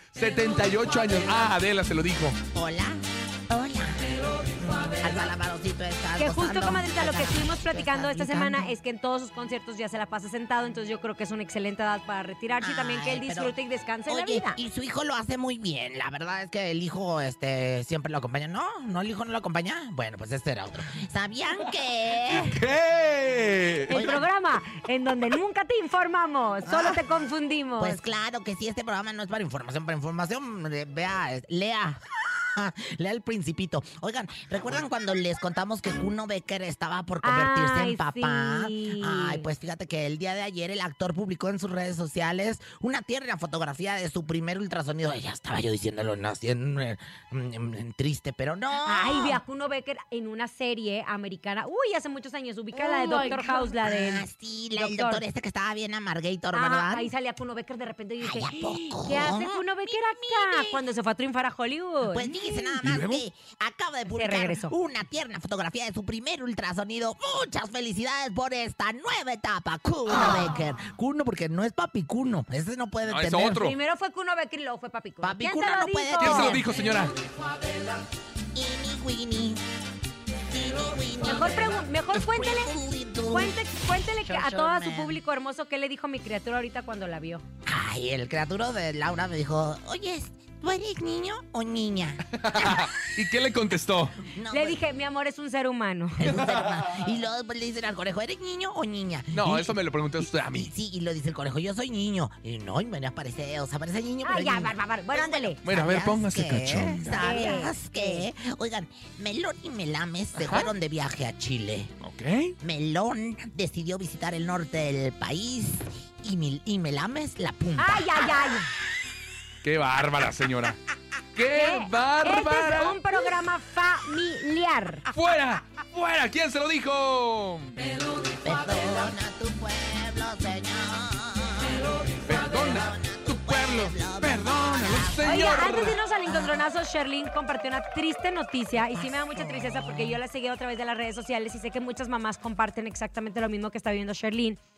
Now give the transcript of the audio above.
78 años. Ah, Adela se lo dijo. Hola. Hola. Alba Alvarocito, estás Que justo, gozando? comadrita, lo que Estás- estuvimos platicando esta estás semana gritando. es que en todos sus conciertos ya se la pasa sentado, entonces yo creo que es una excelente edad para retirarse y también que él Ay, pero- disfrute y descanse en la Oye, vida. Y su hijo lo hace muy bien. La verdad es que el hijo este, siempre lo acompaña. No, no, el hijo no lo acompaña. Bueno, pues este era otro. ¿Sabían que? ¿Qué? El programa en donde nunca te informamos, solo te confundimos. Ah. Pues claro que sí, este programa no es para información. Para información, eh, vea, eh, lea. Lea el principito. Oigan, ¿recuerdan cuando les contamos que Kuno Becker estaba por convertirse Ay, en papá? sí. Ay, pues fíjate que el día de ayer el actor publicó en sus redes sociales una tierna fotografía de su primer ultrasonido. Ya estaba yo diciéndolo, nací en, eh, en- en- en triste, pero no. Ah. Ay, ve a Kuno Becker en una serie americana. Uy, hace muchos años. Ubica la de Doctor House, la de. Ah, sí, la- el doctor este que estaba bien amargator, Ajá, ¿verdad? ahí salía Kuno Becker de repente y dije, Ay, ¿a poco? ¿qué hace Kuno Becker acá? Cuando se fue a triunfar a Hollywood. Pues fíjese nada más que acaba de publicar regresó. una tierna fotografía de su primer ultrasonido. Muchas felicidades por esta nueva etapa, Kuno Ah. Becker. Kuno, porque no es papi Kuno. Ese no puede No, es tener. otro. Primero fue Kuno Becker y luego fue Papi Kuno. Papi ¿Quién Kuno te lo no dijo? puede ¿Quién se lo Oh. dijo, señora? Teeny weeny, teeny weeny. Mejor, pregu- Pues mejor cuéntele, cuente- cuéntele que a Chocho todo su man. público hermoso qué le dijo mi criatura ahorita cuando la vio. Ay, el criaturo de Laura me dijo, oye, ¿tú eres niño o niña? Ah, ¿Y qué le contestó? No, le pues, dije, mi amor, es un ser humano. es un ser humano. Y luego pues, le dicen al conejo, ¿eres niño o niña? No, Y- eso me lo preguntó usted a mí. Sí, y lo dice el conejo, yo soy niño. Y no, y me aparece, o sea, parece niño, pero Ay, es ya, niño. bar, bar, bar. Bueno, ándale. Eh. Bueno, a ver, ¿Sabías póngase qué? cachonda. ¿Sabías qué? Oigan, Melón y Melames se fueron de viaje a Chile. ¿Ok? Melón decidió visitar el norte del país y, Mil- y Melames la punta. Ay, ay, ay. Qué bárbara, señora. ¿Qué? ¡Qué Este es bárbara! un programa familiar. ¡Fuera! ¡Fuera! ¿Quién se lo dijo? Perdona tu pueblo, Señor. Perdona tu pueblo, perdónalo, Oiga, señor. antes de irnos al encontronazo, Sherlyn compartió una triste noticia y sí me da mucha tristeza porque yo la seguí a través de las redes sociales y sé que muchas mamás comparten exactamente lo mismo que está viviendo Sherlyn.